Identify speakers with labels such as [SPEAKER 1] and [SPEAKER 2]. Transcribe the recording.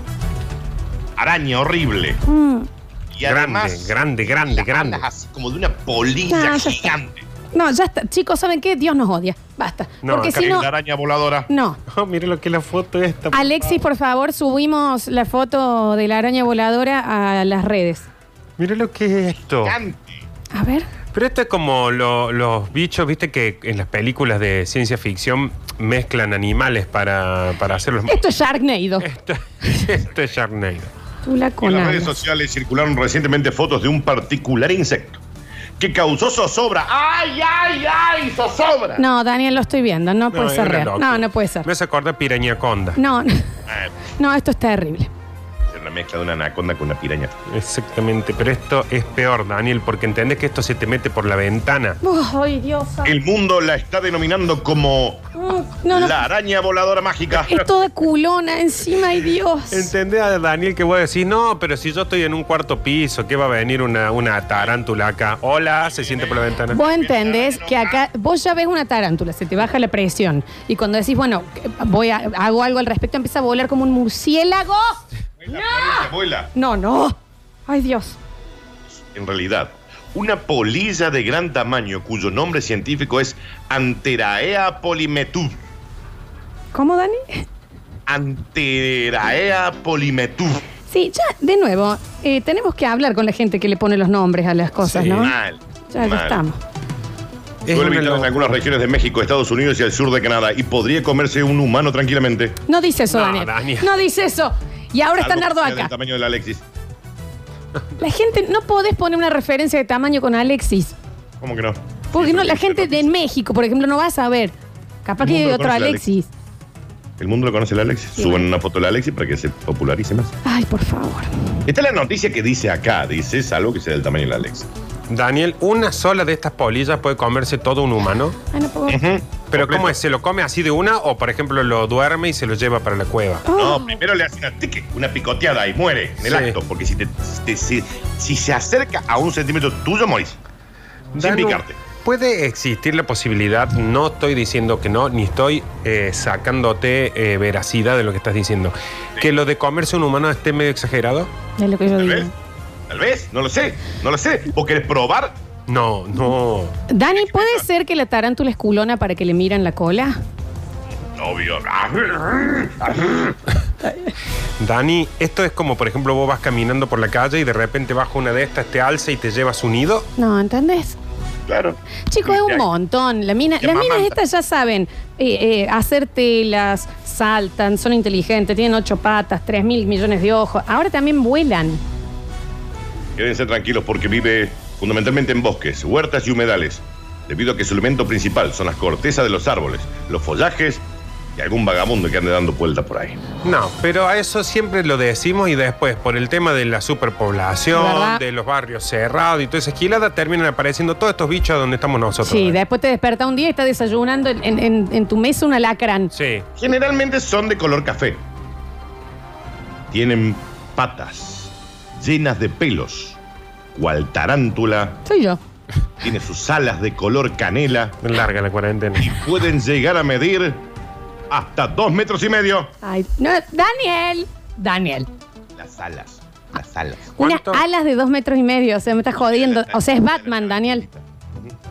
[SPEAKER 1] Araña horrible.
[SPEAKER 2] Mm.
[SPEAKER 1] Y
[SPEAKER 3] Grande,
[SPEAKER 1] además,
[SPEAKER 3] grande, grande,
[SPEAKER 1] las
[SPEAKER 3] grande.
[SPEAKER 1] alas así como de una polilla
[SPEAKER 2] No, Ah, ya
[SPEAKER 1] gigante.
[SPEAKER 2] No, ya está. Chicos, ¿saben qué? Dios nos odia. Basta.
[SPEAKER 3] No,
[SPEAKER 2] Porque
[SPEAKER 3] acá
[SPEAKER 2] si
[SPEAKER 1] Es
[SPEAKER 2] no.
[SPEAKER 1] la araña voladora.
[SPEAKER 2] No.
[SPEAKER 3] Oh, mire lo que es la foto esta. por
[SPEAKER 2] Alexis,
[SPEAKER 3] favor.
[SPEAKER 2] por favor, subimos la foto de la araña voladora a las redes.
[SPEAKER 3] Mire lo que es esto.
[SPEAKER 1] Gigante.
[SPEAKER 2] A ver.
[SPEAKER 3] Pero esto es como lo- los bichos, viste que en las películas de ciencia ficción mezclan animales para, para hacerlos.
[SPEAKER 2] Esto es Sharknado.
[SPEAKER 3] Esto, esto Este es Sharknado.
[SPEAKER 2] Tula
[SPEAKER 1] En
[SPEAKER 2] con
[SPEAKER 1] las
[SPEAKER 2] alas.
[SPEAKER 1] redes sociales circularon recientemente fotos de un particular insecto que causó zozobra. ¡Ay, ay, ay! ¡Zozobra!
[SPEAKER 2] No, Daniel, lo estoy viendo. No puede
[SPEAKER 3] No,
[SPEAKER 2] ser
[SPEAKER 3] es
[SPEAKER 2] real.
[SPEAKER 3] loco.
[SPEAKER 2] No, no puede ser.
[SPEAKER 3] Me hace acordar Piraña Conda.
[SPEAKER 2] No, no,
[SPEAKER 1] Ah,
[SPEAKER 2] no, esto es terrible.
[SPEAKER 1] es una mezcla de una anaconda con una piraña.
[SPEAKER 3] Exactamente, pero esto es peor, Daniel, porque entendés que esto se te mete por la ventana.
[SPEAKER 2] Uf, Ay, Dios. santo.
[SPEAKER 1] El mundo la está denominando como
[SPEAKER 2] Mm, No, no.
[SPEAKER 1] la araña voladora mágica.
[SPEAKER 2] Es toda culona encima, ay Dios.
[SPEAKER 3] ¿Entendés a Daniel que voy a decir, no, pero si yo estoy en un cuarto piso, ¿qué va a venir una, una tarántula acá? Hola, se siente por la ventana.
[SPEAKER 2] Vos entendés que acá, vos ya ves una tarántula, se te baja la presión. Y cuando decís, bueno, voy a, hago algo al respecto, empieza a volar como un murciélago.
[SPEAKER 1] Vuela, Florencia, vuela.
[SPEAKER 2] No, no. Ay, Dios.
[SPEAKER 1] En realidad, una polilla de gran tamaño cuyo nombre científico es Anteraea polymetus.
[SPEAKER 2] ¿Cómo, Dani?
[SPEAKER 1] Anteraea polymetus.
[SPEAKER 2] Sí, ya, de nuevo, eh, tenemos que hablar con la gente que le pone los nombres a las cosas,
[SPEAKER 3] Sí.
[SPEAKER 2] ¿no?
[SPEAKER 1] Mal.
[SPEAKER 2] Ya, ya
[SPEAKER 1] mal.
[SPEAKER 2] estamos.
[SPEAKER 3] Es
[SPEAKER 1] Suele
[SPEAKER 3] una
[SPEAKER 1] habitar en
[SPEAKER 3] locura.
[SPEAKER 1] algunas regiones de México, Estados Unidos y el sur de Canadá y podría comerse un humano tranquilamente.
[SPEAKER 2] No dice eso,
[SPEAKER 3] No,
[SPEAKER 2] Daniel.
[SPEAKER 3] Daniel.
[SPEAKER 2] No dice eso. Y ahora está
[SPEAKER 1] Salvo que
[SPEAKER 2] Nardo
[SPEAKER 1] sea del
[SPEAKER 2] acá.
[SPEAKER 1] tamaño del Alexis.
[SPEAKER 2] La gente, no podés poner una referencia de tamaño con Alexis.
[SPEAKER 1] ¿Cómo que no?
[SPEAKER 2] Porque no, la gente de México, por ejemplo, no va a saber. Capaz que
[SPEAKER 1] El
[SPEAKER 2] hay
[SPEAKER 1] mundo
[SPEAKER 2] otro
[SPEAKER 1] conoce a
[SPEAKER 2] Alexis.
[SPEAKER 1] El mundo lo conoce el Alexis.
[SPEAKER 2] Sí.
[SPEAKER 1] Suban una foto del Alexis para que se popularice más.
[SPEAKER 2] Ay, por favor.
[SPEAKER 1] Esta es la noticia que dice acá, dice, salvo que sea del tamaño del Alexis.
[SPEAKER 3] Daniel, una sola de estas polillas puede comerse todo un humano.
[SPEAKER 2] Ay, no puedo.
[SPEAKER 3] Pero
[SPEAKER 1] Completo.
[SPEAKER 3] ¿cómo es? ¿Se lo come así de una o, por ejemplo, lo duerme y se lo lleva para la cueva?
[SPEAKER 2] Ah.
[SPEAKER 1] No, primero le hace una, tique, una picoteada y muere en el
[SPEAKER 3] Sí.
[SPEAKER 1] acto. Porque si, te, te- si, si se acerca a un centímetro tuyo, morís. Sin
[SPEAKER 3] Danu,
[SPEAKER 1] picarte.
[SPEAKER 3] Puede existir la posibilidad, no estoy diciendo que no, ni estoy eh, sacándote eh, veracidad de lo que estás diciendo, que lo de comerse un humano esté medio exagerado.
[SPEAKER 2] Es lo que yo
[SPEAKER 1] Tal
[SPEAKER 2] digo.
[SPEAKER 1] vez. Tal vez. No lo sé. No lo sé. ¿Vos querés probar?
[SPEAKER 3] No, no.
[SPEAKER 2] Dani, ¿puede ser que la tarántula es culona para que le miran la cola?
[SPEAKER 1] Obvio.
[SPEAKER 3] Dani, esto es como, por ejemplo, vos vas caminando por la calle y de repente baja una de estas, te alza y te lleva a su nido.
[SPEAKER 2] No, ¿entendés?
[SPEAKER 1] Claro.
[SPEAKER 2] Chicos, es un montón. La mina-
[SPEAKER 1] Te
[SPEAKER 2] las minas
[SPEAKER 1] amamanta.
[SPEAKER 2] estas ya saben eh, eh, hacer telas, saltan, son inteligentes, tienen ocho patas, tres mil millones de ojos. Ahora también vuelan.
[SPEAKER 1] Quédense tranquilos porque vive fundamentalmente en bosques, huertas y humedales, debido a que su alimento principal son las cortezas de los árboles, los follajes y algún vagabundo que ande dando vueltas por ahí.
[SPEAKER 3] No, pero a eso siempre lo decimos y después, por el tema de la superpoblación,
[SPEAKER 2] ¿Verdad?
[SPEAKER 3] de los barrios cerrados y toda esa esquilada, terminan apareciendo todos estos bichos donde estamos nosotros.
[SPEAKER 2] Sí,
[SPEAKER 3] Dani.
[SPEAKER 2] después te desperta un día y está desayunando en, en- en- en tu mesa un alacrán.
[SPEAKER 3] Sí.
[SPEAKER 1] Generalmente son de color café. Tienen patas llenas de pelos, cual tarántula,
[SPEAKER 2] Soy yo.
[SPEAKER 1] tiene sus alas de color canela
[SPEAKER 3] Larga la cuarentena.
[SPEAKER 1] y pueden llegar a medir hasta dos metros y medio.
[SPEAKER 2] Ay, no, Daniel. Daniel.
[SPEAKER 1] Las alas, las alas.
[SPEAKER 2] Unas
[SPEAKER 3] ¿Cuánto?
[SPEAKER 2] alas de dos metros y medio, o sea, me estás jodiendo. O sea, es Batman, Daniel.